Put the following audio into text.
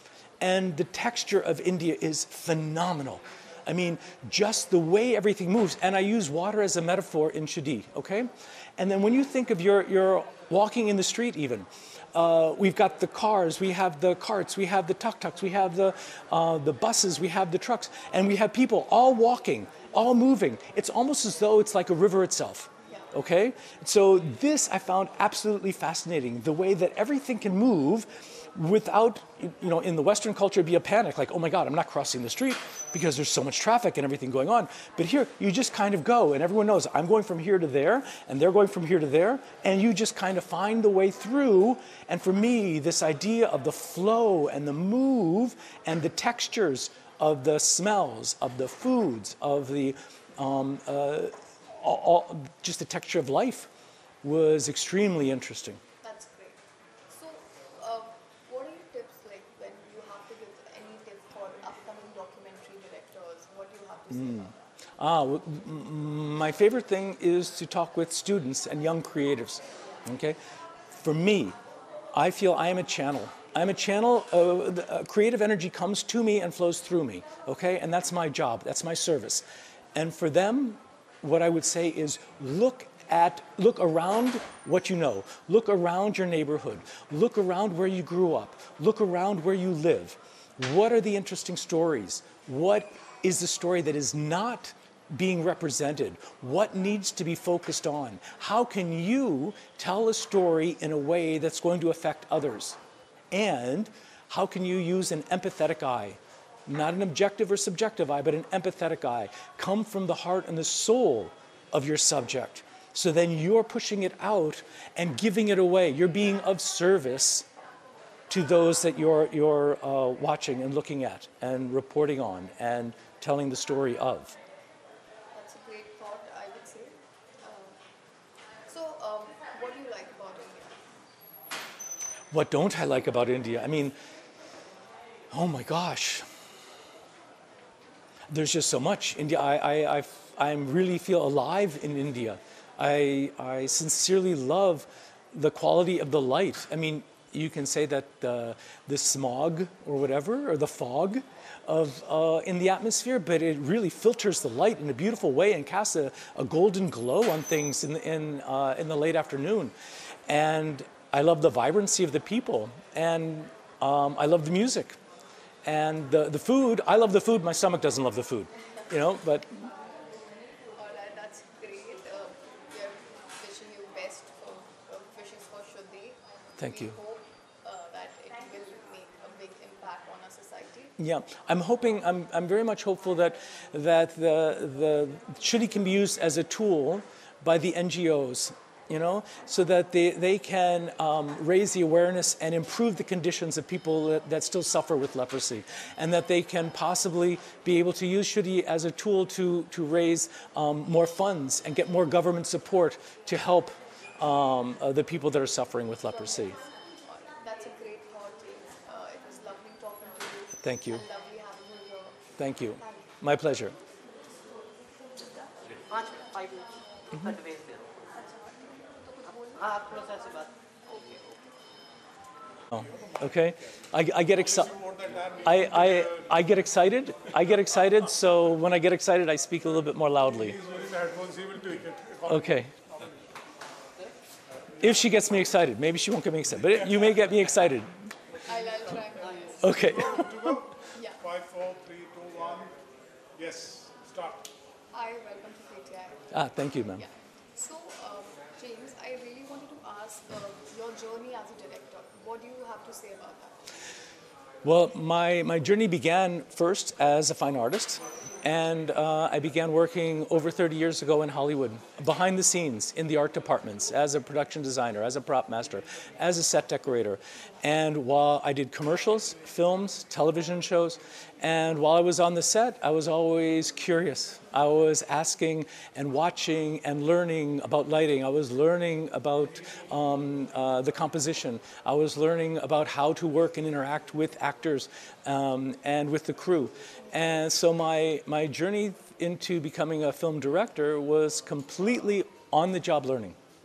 And the texture of India is phenomenal. I mean, just the way everything moves. And I use water as a metaphor in Shuddhi, okay? And then when you think of your, your walking in the street, even, uh, we've got the cars, we have the carts, we have the tuk tuks, we have the, uh, the buses, we have the trucks, and we have people all walking all moving. It's almost as though it's like a river itself. Okay? So, this I found absolutely fascinating the way that everything can move without, you know, in the Western culture, be a panic like, oh my God, I'm not crossing the street because there's so much traffic and everything going on. But here, you just kind of go, and everyone knows I'm going from here to there, and they're going from here to there, and you just kind of find the way through. And for me, this idea of the flow and the move and the textures of the smells, of the foods, of the um, uh, all, all, just the texture of life was extremely interesting. That's great. So, uh, what are your tips like when you have to give any tip for upcoming documentary directors? What do you have to say? Mm. Ah, my favorite thing is to talk with students and young creatives. Okay, for me, I feel I am a channel I'm a channel, uh, uh, creative energy comes to me and flows through me, okay? And that's my job, that's my service. And for them, what I would say is look at, look around what you know, look around your neighborhood, look around where you grew up, look around where you live. What are the interesting stories? What is the story that is not being represented? What needs to be focused on? How can you tell a story in a way that's going to affect others? And how can you use an empathetic eye? Not an objective or subjective eye, but an empathetic eye. Come from the heart and the soul of your subject. So then you're pushing it out and giving it away. You're being of service to those that you're, you're uh, watching and looking at and reporting on and telling the story of. That's a great thought, I would say. Um, so, um, what do you like about India? What don't I like about India? I mean, oh my gosh. There's just so much. India, I, I, I, I really feel alive in India. I, I sincerely love the quality of the light. I mean, you can say that the, the smog or whatever, or the fog of, uh, in the atmosphere, but it really filters the light in a beautiful way and casts a, a golden glow on things in, in, uh, in the late afternoon. And I love the vibrancy of the people, and um, I love the music. And the, the food, I love the food, my stomach doesn't love the food, you know, but All right, that's great. Uh, we are wishing you best for uh, wishes for Shuddhi. Thank we you. hope uh, that it will make a big impact on our society. Yeah, I'm hoping, I'm, I'm very much hopeful that, that the, the Shuddhi can be used as a tool by the NGOs, you know, so that they, they can um, raise the awareness and improve the conditions of people that, that still suffer with leprosy, and that they can possibly be able to use Shuddhi as a tool to, to raise um, more funds and get more government support to help um, uh, the people that are suffering with leprosy. All right, That's a great thought, James. Uh, it was lovely talking to you. Thank you. Thank you. My pleasure. Mm-hmm. Oh, okay. I, I get excited. I, I, I get excited. I get excited. So when I get excited, I speak a little bit more loudly. Okay. If she gets me excited, maybe she won't get me excited, but it, you may get me excited. Okay. Yeah. Five, four, three, two, one. Yes, start. Hi, welcome to PTI. Ah, thank you, ma'am. Yeah. So, um, James, I really wanted to ask uh, your journey as a director. What do you have to say about that? Well, my, my journey began first as a fine artist, and uh, I began working over 30 years ago in Hollywood, behind the scenes in the art departments, as a production designer, as a prop master, as a set decorator. And while I did commercials, films, television shows, and while I was on the set, I was always curious. I was asking and watching and learning about lighting. I was learning about um, uh, the composition. I was learning about how to work and interact with actors um, and with the crew. And so my, my journey into becoming a film director was completely on the job learning.